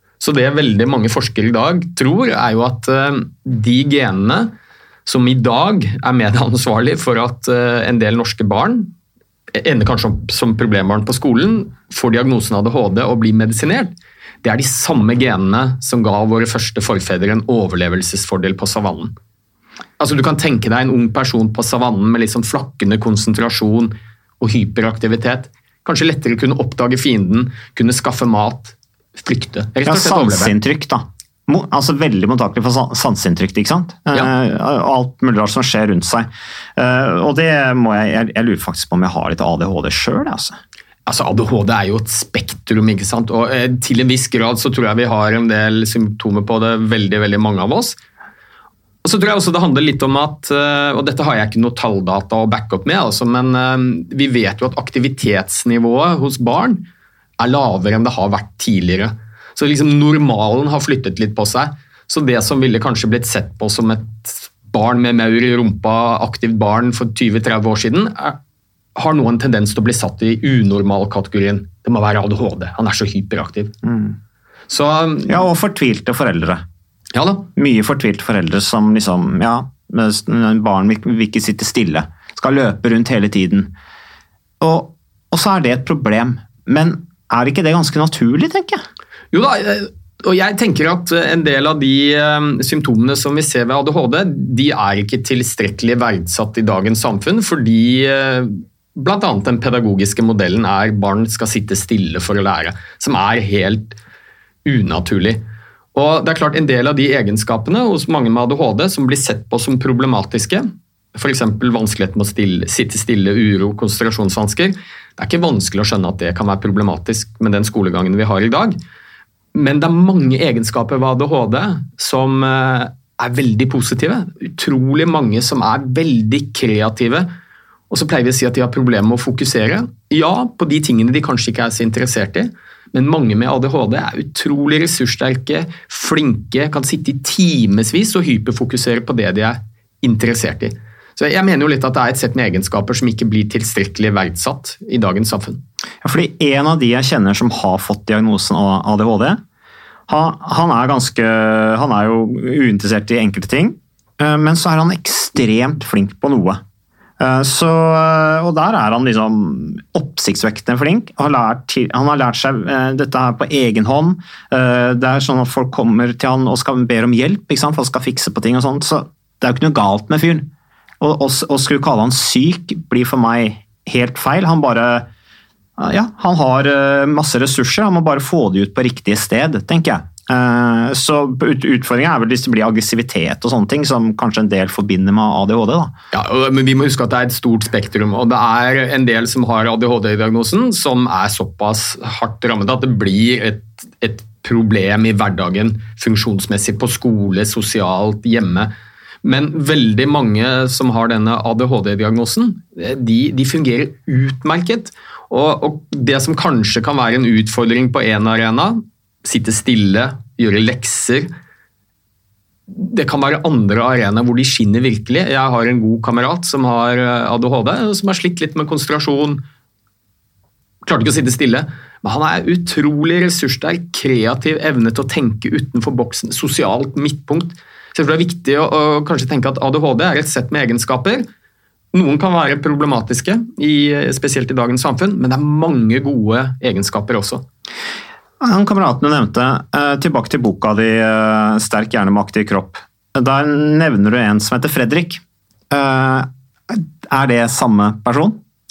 Så det veldig mange forskere i dag tror, er jo at eh, de genene som i dag er medansvarlig for at eh, en del norske barn ender kanskje som problembarn på skolen, får diagnosen ADHD og blir medisinert, det er de samme genene som ga våre første forfedre en overlevelsesfordel på savannen. Altså Du kan tenke deg en ung person på savannen med litt sånn flakkende konsentrasjon og hyperaktivitet. Kanskje lettere kunne oppdage fienden, kunne skaffe mat, flykte. Rett og slett ja, Sanseinntrykk, da. Altså Veldig mottakelig for sanseinntrykk. ikke sant? Ja. Uh, alt mulig rart som skjer rundt seg. Uh, og det må jeg, jeg, jeg, lurer faktisk på om jeg har litt ADHD sjøl. Altså. Altså, ADHD er jo et spektrum, ikke sant? og uh, til en viss grad så tror jeg vi har en del symptomer på det, veldig, veldig mange av oss. Og så tror jeg også Det handler litt om at, og dette har jeg ikke noe talldata å backe opp med, altså, men vi vet jo at aktivitetsnivået hos barn er lavere enn det har vært tidligere. Så liksom normalen har flyttet litt på seg. Så det som ville kanskje blitt sett på som et barn med maur i rumpa, aktivt barn for 20-30 år siden, er, har nå en tendens til å bli satt i unormal-kategorien. Det må være ADHD. Han er så hyperaktiv. Mm. Så, ja, og fortvilte foreldre. Ja da. Mye fortvilte foreldre som liksom Ja, barn vil, vil ikke sitte stille. Skal løpe rundt hele tiden. Og, og så er det et problem. Men er ikke det ganske naturlig, tenker jeg? Jo da, eh, og jeg tenker at en del av de eh, symptomene som vi ser ved ADHD, de er ikke tilstrekkelig verdsatt i dagens samfunn, fordi eh, bl.a. den pedagogiske modellen er barn skal sitte stille for å lære, som er helt unaturlig. Og det er klart En del av de egenskapene hos mange med ADHD som blir sett på som problematiske, f.eks. vanskelighet med å stille, sitte stille, uro, konsentrasjonsvansker, det er ikke vanskelig å skjønne at det kan være problematisk med den skolegangen vi har i dag. Men det er mange egenskaper ved ADHD som eh, er veldig positive. Utrolig mange som er veldig kreative. Og så pleier vi å si at de har problemer med å fokusere. Ja, på de tingene de kanskje ikke er så interessert i. Men mange med ADHD er utrolig ressurssterke, flinke, kan sitte i timevis og hyperfokusere på det de er interessert i. Så Jeg mener jo litt at det er et sett med egenskaper som ikke blir tilstrekkelig verdsatt i dagens samfunn. Ja, fordi En av de jeg kjenner som har fått diagnosen ADHD, han er, ganske, han er jo uinteressert i enkelte ting, eh, men så er han ekstremt flink på noe. Eh, så, og der er han liksom oppsiktsvekkende flink. Han har, lært, han har lært seg eh, dette her på egen hånd. Det er sånn at folk kommer til han og skal ber om hjelp, ikke sant? han skal fikse på ting og sånt. Så det er jo ikke noe galt med fyren. Å skulle kalle han syk blir for meg helt feil. Han bare ja, han har eh, masse ressurser, han må bare få de ut på riktig sted, tenker jeg. Eh, så Utfordringa er vel hvis det blir aggressivitet og sånne ting, som kanskje en del forbinder med ADHD. da. Ja, men Vi må huske at det er et stort spektrum, og det er en del som har ADHD-diagnosen som er såpass hardt rammet at det blir et, et problem i hverdagen funksjonsmessig på skole, sosialt, hjemme. Men veldig mange som har denne ADHD-diagnosen, de, de, fungerer utmerket. Og, og, det som kanskje kan være en utfordring på én arena, sitte stille, gjøre lekser Det kan være andre arenaer hvor de skinner virkelig. Jeg har en god kamerat som har ADHD, som har slitt litt med konsentrasjon. Klarte ikke å sitte stille. Men han er utrolig ressurssterk, kreativ, evne til å tenke utenfor boksen, sosialt midtpunkt. Så jeg tror det er viktig å, å kanskje tenke at ADHD er et sett med egenskaper. Noen kan være problematiske, i, spesielt i dagens samfunn, men det er mange gode egenskaper også. Han kameraten du nevnte, eh, tilbake til boka di eh, 'Sterk hjerne med aktiv kropp'. Der nevner du en som heter Fredrik. Eh, er det samme person?